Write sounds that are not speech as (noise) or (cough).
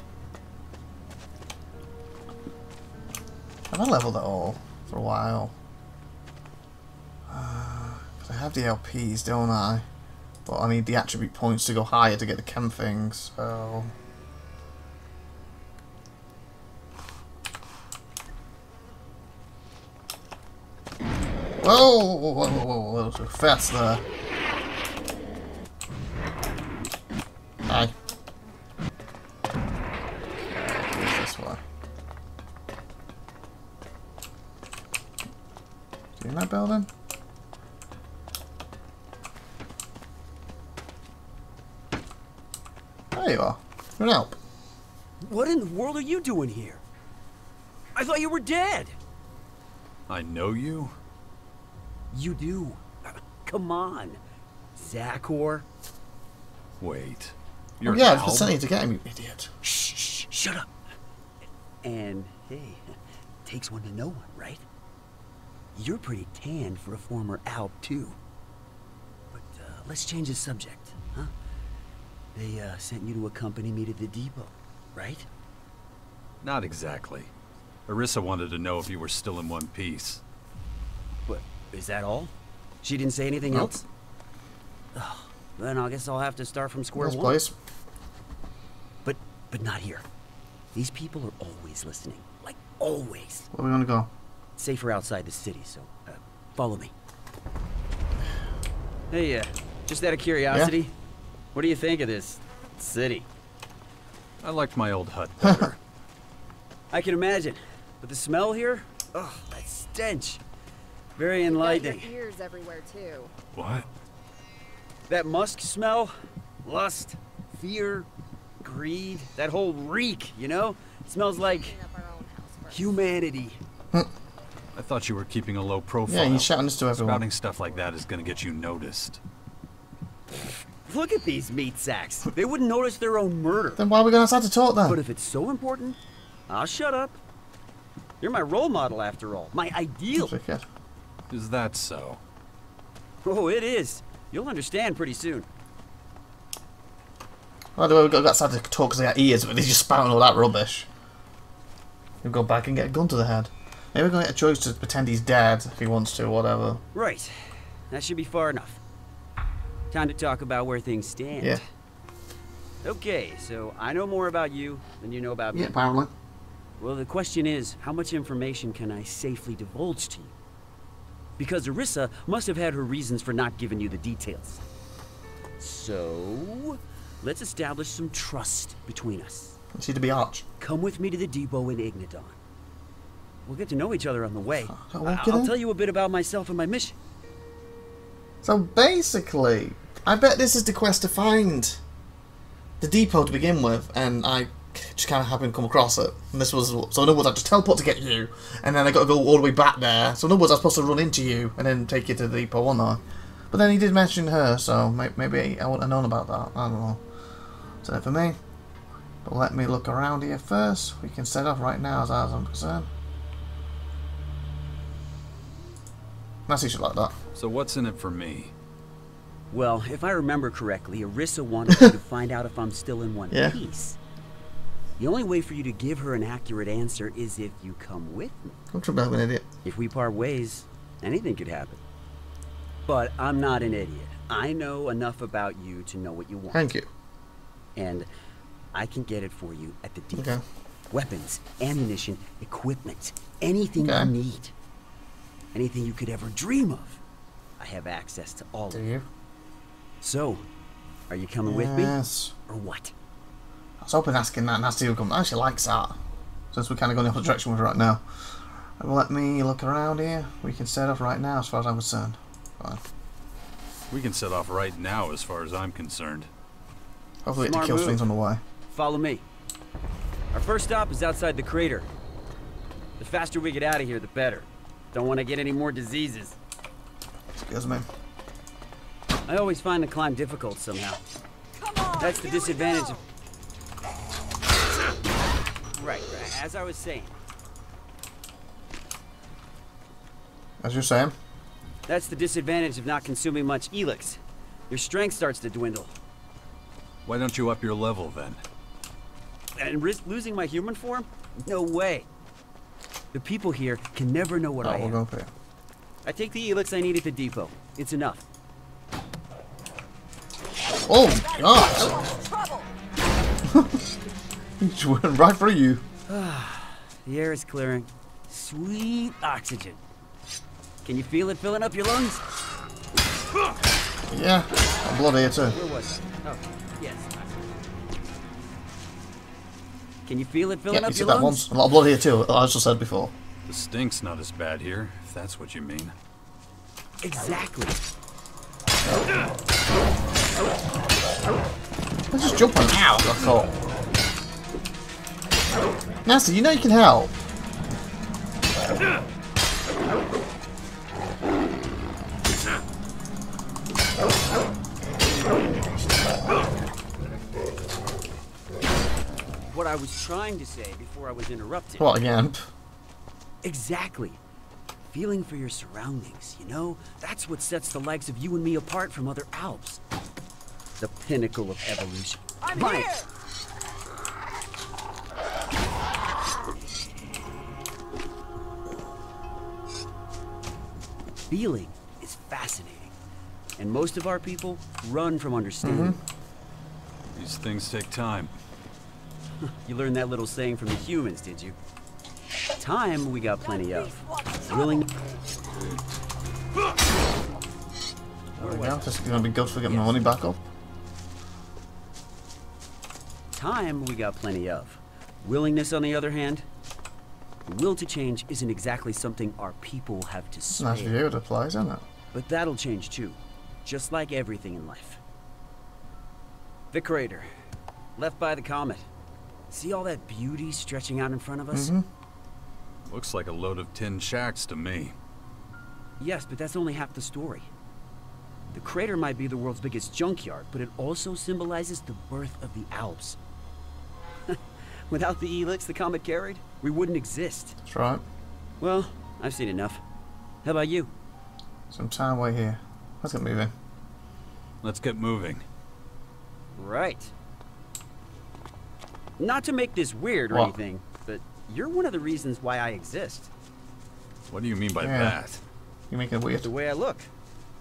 Have I leveled at all for a while? Uh, I have the LPs, don't I? But I need the attribute points to go higher to get the chem things, so... Whoa! Whoa, whoa, whoa, whoa, a little too fast there. Hi. In that building? There you are. You're an help. What in the world are you doing here? I thought you were dead. I know you? You do. (laughs) Come on. Zachor. Wait. Oh, You're yeah, I Alb? was sending you to get him, you idiot. Shh, shh, shut up. And hey, (laughs) takes one to know one, right? You're pretty tanned for a former Alp, too. But uh, let's change the subject, huh? They uh, sent you to accompany me to the depot, right? Not exactly. Arissa wanted to know if you were still in one piece. What, is that all? She didn't say anything Nope. else? Ugh, then I guess I'll have to start from square This one. place. But, but not here. These people are always listening. Like, always. Where are we want to go? Safer outside the city, so uh, follow me. Hey, uh, just out of curiosity, what do you think of this city? I liked my old hut (laughs) better. I can imagine, but the smell here, ugh, that stench, very Got your enlightening. ears everywhere too. what? That musk smell, lust, fear, greed, that whole reek, you know, smells like Clean up our own house first. humanity. I thought you were keeping a low profile. Yeah, he's shouting this to everyone. Spouting stuff like that is gonna get you noticed. Look at these meat sacks. They wouldn't notice their own murder. Then why are we gonna outside to talk then? But if it's so important, I'll shut up. You're my role model after all. My ideal. Is that so? Oh, it is. You'll understand pretty soon. Why way, we go outside to talk because they got ears, but they're just spouting all that rubbish? We'll go back and get a gun to the head. Maybe we're going to get a choice to pretend he's dead if he wants to, whatever. Right. That should be far enough. Time to talk about where things stand. Yeah. Okay, so I know more about you than you know about me. Yeah, apparently. Well, the question is, how much information can I safely divulge to you? Because Arissa must have had her reasons for not giving you the details. So, let's establish some trust between us. It's to be Arch. Come with me to the depot in Ignadon. We'll get to know each other on the way. I'll I- I'll there. tell you a bit about myself and my mission. So basically, I bet this is the quest to find the depot to begin with, and I just kind of happened to come across it. And this was so in other words, I just teleport to get you, and then I got to go all the way back there. So in other words, I was supposed to run into you and then take you to the depot, wasn't I? But then he did mention her, so maybe I wouldn't have known about that. I don't know. So for me. But let me look around here first. We can set off right now, as far as I'm concerned. That's usually like that. So what's in it for me? Well, if I remember correctly, Arissa wanted you to find out if I'm still in one Yeah. piece. The only way for you to give her an accurate answer is if you come with me. I'm too bad of an idiot. If we part ways, anything could happen. But I'm not an idiot. I know enough about you to know what you want. Thank you. And I can get it for you at the depot. Okay. Weapons, ammunition, equipment, anything Okay. you need. Anything you could ever dream of. I have access to all Do of it. you? So, are you coming with me? Yes. Or what? I was hoping asking that nasty would come. I actually likes that. Since we're kind of going the opposite direction with it right now. Let me look around here. We can set off right now as far as I'm concerned. Fine. We can set off right now as far as I'm concerned. Hopefully it Smart kills move. things on the way. Follow me. Our first stop is outside the crater. The faster we get out of here, the better. Don't want to get any more diseases. Excuse me. I always find the climb difficult somehow. Come on! That's the disadvantage of... Right, right, as I was saying. As you're saying. That's the disadvantage of not consuming much Elex. Your strength starts to dwindle. Why don't you up your level then? And risk losing my human form? No way. The people here can never know what Oh, I am. I take the Elex I need at the depot. It's enough. Oh, God! Just (laughs) went right through you. (sighs) The air is clearing. Sweet oxygen. Can you feel it filling up your lungs? Yeah. I'm blood here too. Where was I? Oh, yes. Can you feel it filling Yeah, you up said your that lungs? once. A lot of blood here too, as I just said before. The stink's not as bad here, if that's what you mean. Exactly. Let's just jump on Ow, I got caught. Nasty, you know you can help. What I was trying to say before I was interrupted. What again? Exactly. Feeling for your surroundings, you know? That's what sets the likes of you and me apart from other Alps. The pinnacle of evolution. I'm Mike, here! feeling is fascinating. And most of our people run from understanding. Mm-hmm. These things take time. You learned that little saying from the humans, did you? Time we got plenty of. Willing. There we go. This is going to be good for getting my money back up. Time we got plenty of. Willingness, on the other hand, the will to change isn't exactly something our people have to a nice view the place, isn't it? But that'll change too, just like everything in life. The crater, left by the comet. See all that beauty stretching out in front of us? Mm-hmm. Looks like a load of tin shacks to me. Yes, but that's only half the story. The crater might be the world's biggest junkyard, but it also symbolizes the birth of the Alps. (laughs) Without the Elex the comet carried, we wouldn't exist. That's right. Well, I've seen enough. How about you? Some time way here. Let's get moving. Let's get moving. Right. Not to make this weird or What? anything, but you're one of the reasons why I exist. What do you mean by Yeah. that? You make it weird. The way I look.